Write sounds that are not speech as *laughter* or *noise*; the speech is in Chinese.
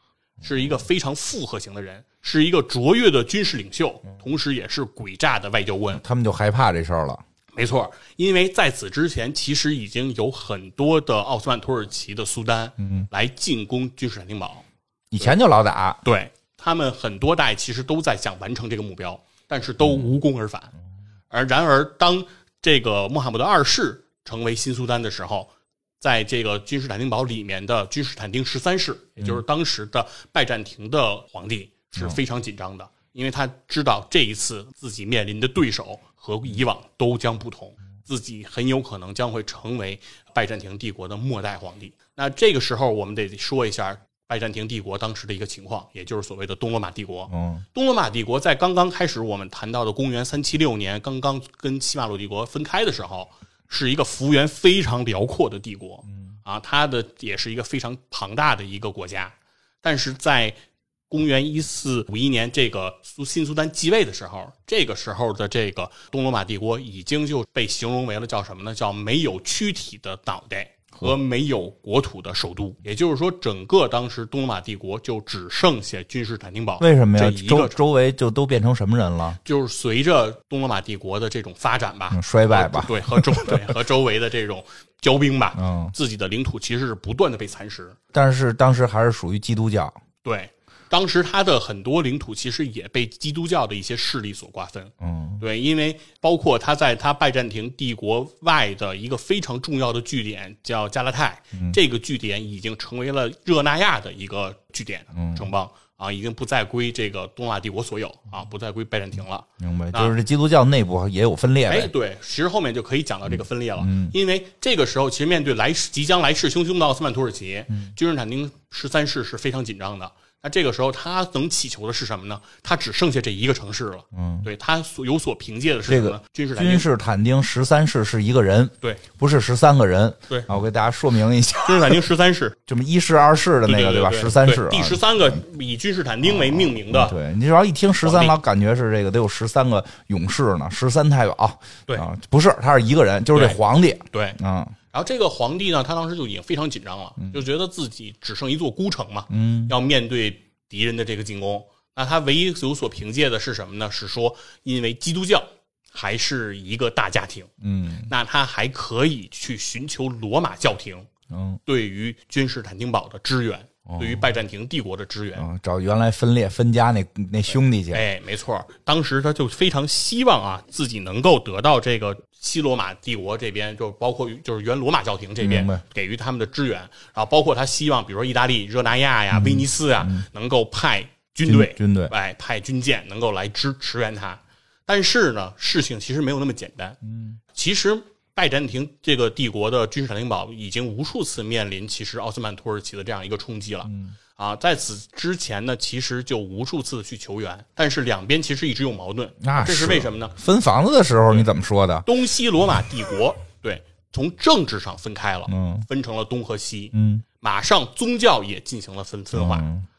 是一个非常复合型的人，是一个卓越的军事领袖，嗯同时也是诡诈的外交官。他们就害怕这事儿了。没错，因为在此之前，其实已经有很多的奥斯曼土耳其的苏丹来进攻君士坦丁堡，以前就老打，对他们很多代其实都在想完成这个目标，但是都无功而返。而然而，当这个穆罕默德二世成为新苏丹的时候，在这个君士坦丁堡里面的君士坦丁十三世，也就是当时的拜占庭的皇帝，是非常紧张的，因为他知道这一次自己面临的对手和以往都将不同，自己很有可能将会成为拜占庭帝国的末代皇帝。那这个时候，我们得说一下拜占庭帝国当时的一个情况，也就是所谓的东罗马帝国。嗯东罗马帝国在刚刚开始我们谈到的公元三七六年，刚刚跟西马鲁帝国分开的时候，是一个幅员非常辽阔的帝国，啊，它的也是一个非常庞大的一个国家。但是在公元一四五一年，这个苏新苏丹继位的时候，这个时候的这个东罗马帝国已经就被形容为了叫什么呢？叫没有躯体的脑袋和没有国土的首都。也就是说，整个当时东罗马帝国就只剩下君士坦丁堡为什么呀这？一周个周围就都变成什么人了？就是随着东罗马帝国的这种发展吧，嗯衰败吧和对，和周对和周围的这种交兵吧，嗯自己的领土其实是不断的被蚕食。但是当时还是属于基督教，对，当时他的很多领土其实也被基督教的一些势力所瓜分。嗯对，因为包括他在他拜占庭帝国外的一个非常重要的据点叫加拉泰，这个据点已经成为了热那亚的一个据点城邦啊，已经不再归这个东亚帝国所有啊，不再归拜占庭了。明白，啊就是这基督教内部也有分裂哎，呗。对，其实后面就可以讲到这个分裂了，嗯因为这个时候其实面对来势即将来势汹汹的奥斯曼土耳其，嗯君士坦丁十三世是非常紧张的。那这个时候他能祈求的是什么呢？他只剩下这一个城市了，嗯，对他所有所凭借的是什么呢？君士坦君丁，士坦丁十三世是一个人，对，不是十三个人。对啊，我给大家说明一下，君士坦丁十三世，这么一世、二世 *laughs* 的那个，对吧？对十三世嗯啊，对第十三个以君士坦丁为命名的，对你只要一听十皇三，帝老感觉是这个得有十三个勇士呢，十三太保。对啊，不是，他是一个人，就是这对皇帝。对，嗯，然后这个皇帝呢，他当时就已经非常紧张了，就觉得自己只剩一座孤城嘛，嗯，要面对敌人的这个进攻。那他唯一有所凭借的是什么呢？是说，因为基督教还是一个大家庭，嗯那他还可以去寻求罗马教廷嗯对于君士坦丁堡的支援，对于拜占庭帝国的支援。嗯，找原来分裂分家那那兄弟去。哎，没错儿，当时他就非常希望啊，自己能够得到这个西罗马帝国这边，就包括就是原罗马教廷这边明白给予他们的支援，然后包括他希望，比如说意大利、热那亚呀、威尼斯啊，能够派军队，嗯军队哎，派军舰能够来支驰援他。但是呢，事情其实没有那么简单。嗯，其实拜占庭这个帝国的君士坦丁堡已经无数次面临其实奥斯曼土耳其的这样一个冲击了。嗯啊，在此之前呢，其实就无数次去求援，但是两边其实一直有矛盾。那啊这是为什么呢？分房子的时候你怎么说的？东西罗马帝国对从政治上分开了，嗯分成了东和西，嗯，马上宗教也进行了分分化，嗯